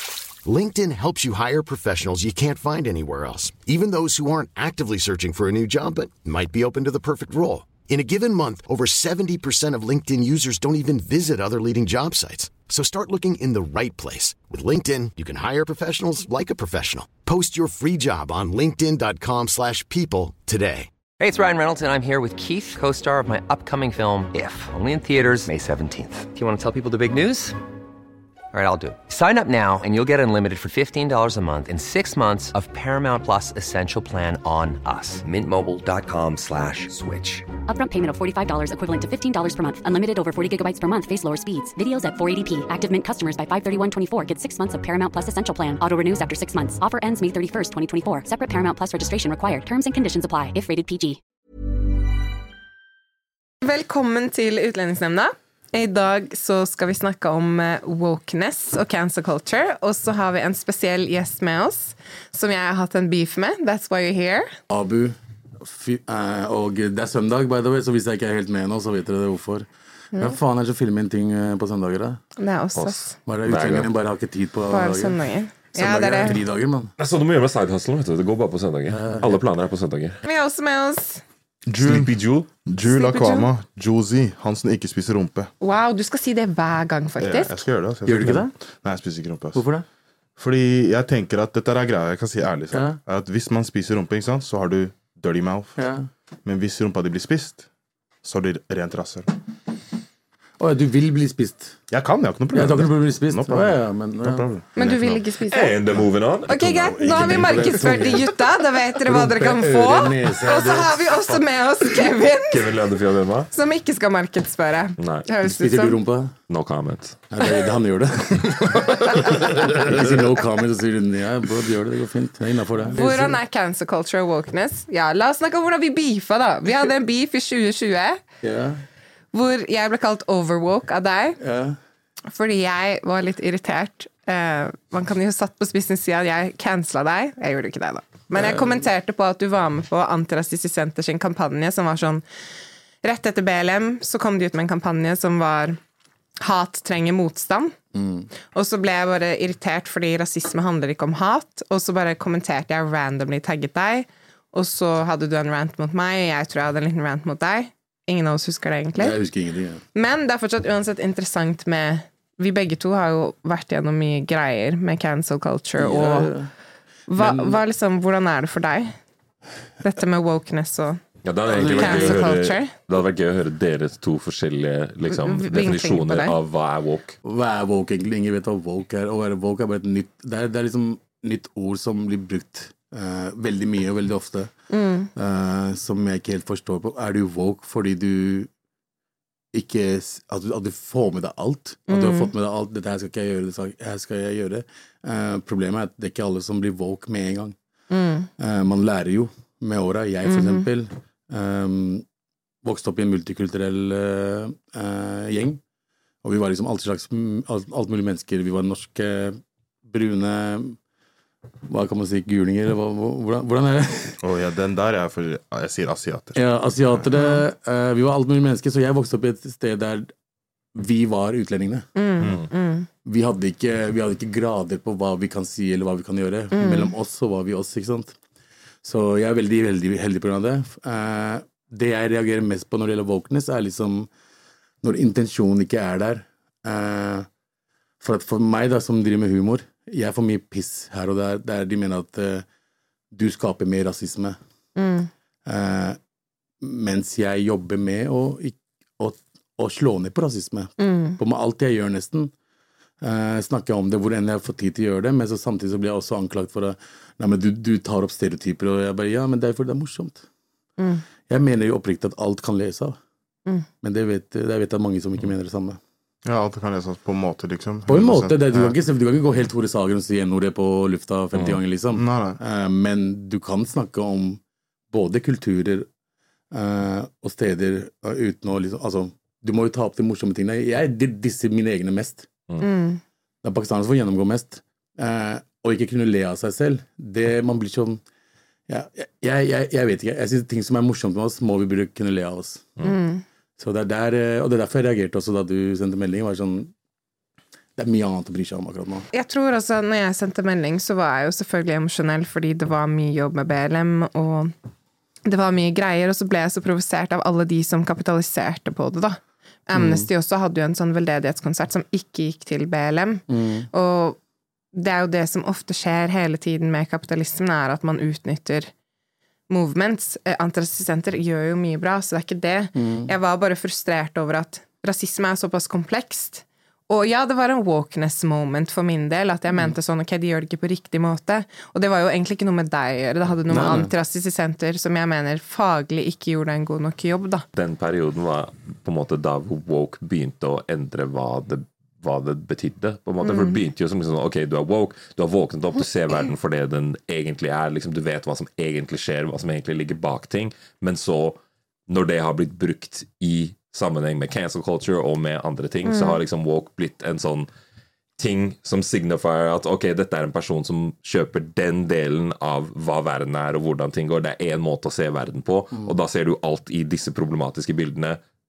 LinkedIn helps you hire professionals you can't find anywhere else, even those who aren't actively searching for a new job but might be open to the perfect role. In a given month, over 70% of LinkedIn users don't even visit other leading job sites. So start looking in the right place. With LinkedIn, you can hire professionals like a professional. Post your free job on linkedin.com slash people today. Hey, it's Ryan Reynolds, and I'm here with Keith, co star of my upcoming film, If, only in theaters, May 17th. Do you want to tell people the big news? All right, I'll do it. Sign up now and you'll get unlimited for $15 a month in six months of Paramount Plus Essential Plan on us. Mintmobile.com slash switch. Upfront payment of $45 equivalent to $15 per month. Unlimited over 40 gigabytes per month. Face lower speeds. Videos at 480p. Active Mint customers by 531.24 get six months of Paramount Plus Essential Plan. Auto renews after six months. Offer ends May 31st, 2024. Separate Paramount Plus registration required. Terms and conditions apply if rated PG. Velkommen til Utlendingsnemnda. I dag så skal vi snakke om eh, wokeness og cancer culture. Og så har vi en spesiell gjest med oss som jeg har hatt en beef med. That's why you're here. Abu. Fy, eh, og det er søndag, by the way, så hvis jeg ikke er helt med nå, så vet dere det hvorfor. Hvem faen er det som filmer inn ting eh, på søndager? da? Det er oss, ass. Bare Utlendingene bare har ikke tid på Bare søndager. søndager. Ja, er er det. fridager, mann. Det er sånn du må gjøre med side hustle. Det går bare på søndager. Alle planer er på søndager. Vi er også med oss Sleepy Jewel. Sleepy Akwama, Josie, han som ikke spiser rumpe. Wow, du skal si det hver gang, Ja, jeg faktisk. skal gjøre det. altså. Jeg Gjør du ikke det? Nei, jeg spiser ikke rumpe. Altså. Hvorfor det? Fordi jeg tenker at dette er greia jeg kan si ærlig. Er at Hvis man spiser rumpe, ikke sant, så har du dirty mouth. Ja. Men hvis rumpa di blir spist, så har du rent rasshøl. Å, du vil bli spist? Jeg kan, jeg har ikke noe Ja, du har ikke problem. noe bli spist? No Å, problem. ja, men, No ja. problem. Men du vil ikke spise? And moving on. Ok, greit. Nå har vi markedsført de gutta. Da vet dere hva dere kan få. Og så har vi også med oss Kevin, Kevin som ikke skal markedsføre. Nei. Høres ut Spiser du som rumpa? No comment. Ja, det, det, han gjør det. Hvis no comment, så sier du ja, bro, gjør det. Det går fint. Er innafor, det. Hvordan er cancer culture og wokeness? Ja, La oss snakke om hvordan vi beefa, da. Vi hadde en beef i 2020 Ja, hvor jeg ble kalt overwoke av deg ja. fordi jeg var litt irritert. Uh, man kan jo satt på spissen si at jeg cancela deg. Jeg gjorde ikke det, da. Men jeg kommenterte på at du var med på Antirasistisk Senter sin kampanje, som var sånn Rett etter BLM så kom de ut med en kampanje som var Hat trenger motstand. Og så ble jeg bare irritert fordi rasisme handler ikke om hat. Og så bare kommenterte jeg randomly tagget deg. Og så hadde du en rant mot meg, og jeg tror jeg hadde en liten rant mot deg. Ingen av oss husker det, egentlig. Jeg husker ingenting. Ja. Men det er fortsatt uansett interessant med Vi begge to har jo vært gjennom mye greier med cancel culture, og Ja, hva, hva liksom, hvordan er det for deg? Dette med wokeness og Ja, det hadde vært gøy Cancel å høre, det hadde vært gøy å høre deres to forskjellige liksom, definisjoner av hva er woke. Hva er woke, egentlig? Ingen vet hva woke er. Å være woke er bare et nytt Det er, det er liksom nytt ord som blir brukt eh, veldig mye og veldig ofte. eh, som jeg ikke helt forstår på. Er du woke fordi du ikke At du, at du får med deg alt? At du har fått med deg alt 'Dette her skal ikke jeg gjøre', dette her skal jeg gjøre. Uh, problemet er at det er ikke alle som blir woke med en gang. Eh, man lærer jo med åra. Jeg, for eksempel, um, vokste opp i en multikulturell gjeng. Og vi var liksom alt slags alt, alt mulig mennesker. Vi var norske, brune Hva kan man si? Gulinger? eller Hvordan, hvordan er det? Oh, ja, den der er for Jeg sier asiater. Ja, asiatere. Uh, vi var alt mulig mennesker, så jeg vokste opp i et sted der vi var utlendingene. Vi, hadde ikke, vi hadde ikke grader på hva vi kan si eller hva vi kan gjøre. Mellom oss så var vi oss, ikke sant. Så jeg er veldig veldig heldig av det. Uh, det jeg reagerer mest på når det gjelder wokeness, er liksom når intensjonen ikke er der. Uh, for at for meg, da, som driver med humor, jeg får mye piss her og der der de mener at uh, du skaper mer rasisme. Eh, mens jeg jobber med å, å, å slå ned på rasisme. På med alt jeg gjør, nesten. Uh, snakker jeg om det hvor enn jeg får tid til å gjøre det, men så samtidig så blir jeg også anklagt for at Nei, men du, du tar opp stereotyper, og jeg bare Ja, men det er fordi det er morsomt. Jeg mener jo oppriktig at alt kan lese av. Men det vet, jeg vet jeg mange som ikke mener det samme. Ja, alt kan leses på en måte, liksom. På en måte, det, du, kan ikke, du kan ikke gå helt Tore Sagen og si N-ordet på lufta 50 ganger, liksom. Nei, nei. Eh, men du kan snakke om både kulturer eh, og steder eh, uten å liksom Altså, du må jo ta opp de morsomme tingene. Jeg di- disser mine egne mest. Det er pakistanere som får gjennomgå mest. Eh, og ikke kunne le av seg selv. Det man blir sånn Ja, jeg, jeg, jeg vet ikke. Jeg synes Ting som er morsomt med oss, må vi burde kunne le av oss. Så det er der, eh, og det er derfor jeg reagerte også da du sendte melding. Var sånn, det er mye annet å bry seg om akkurat nå. Jeg tror også, når jeg sendte melding, så var jeg jo selvfølgelig emosjonell fordi det var mye jobb med BLM, og det var mye greier, og så ble jeg så provosert av alle de som kapitaliserte på det, da. Amnesty også hadde jo en sånn veldedighetskonsert som ikke gikk til BLM. Og det er jo det som ofte skjer hele tiden med kapitalismen, er at man utnytter movements. Antirasistenter gjør jo mye bra, så det er ikke det. Jeg var bare frustrert over at rasisme er såpass komplekst. Og ja, det var en wokeness moment for min del, at jeg mente sånn ok, de gjør det ikke på riktig måte. Og det var jo egentlig ikke noe med deg å gjøre, det hadde noe med Nei, nei. Antirasistisk Senter, som jeg mener faglig ikke gjorde en god nok jobb, da. Den perioden var på en måte da woke begynte å endre hva det, hva det betydde. på en måte, For det begynte jo som liksom, ok, du er woke, du har våknet opp, du ser verden for det den egentlig er. liksom Du vet hva som egentlig skjer, hva som egentlig ligger bak ting. Men så, når det har blitt brukt i sammenheng med cancel culture og med andre ting, så har liksom woke blitt en sånn ting som signifier at ok, dette er en person som kjøper den delen av hva verden er og hvordan ting går. Det er én måte å se verden på, og da ser du alt i disse problematiske bildene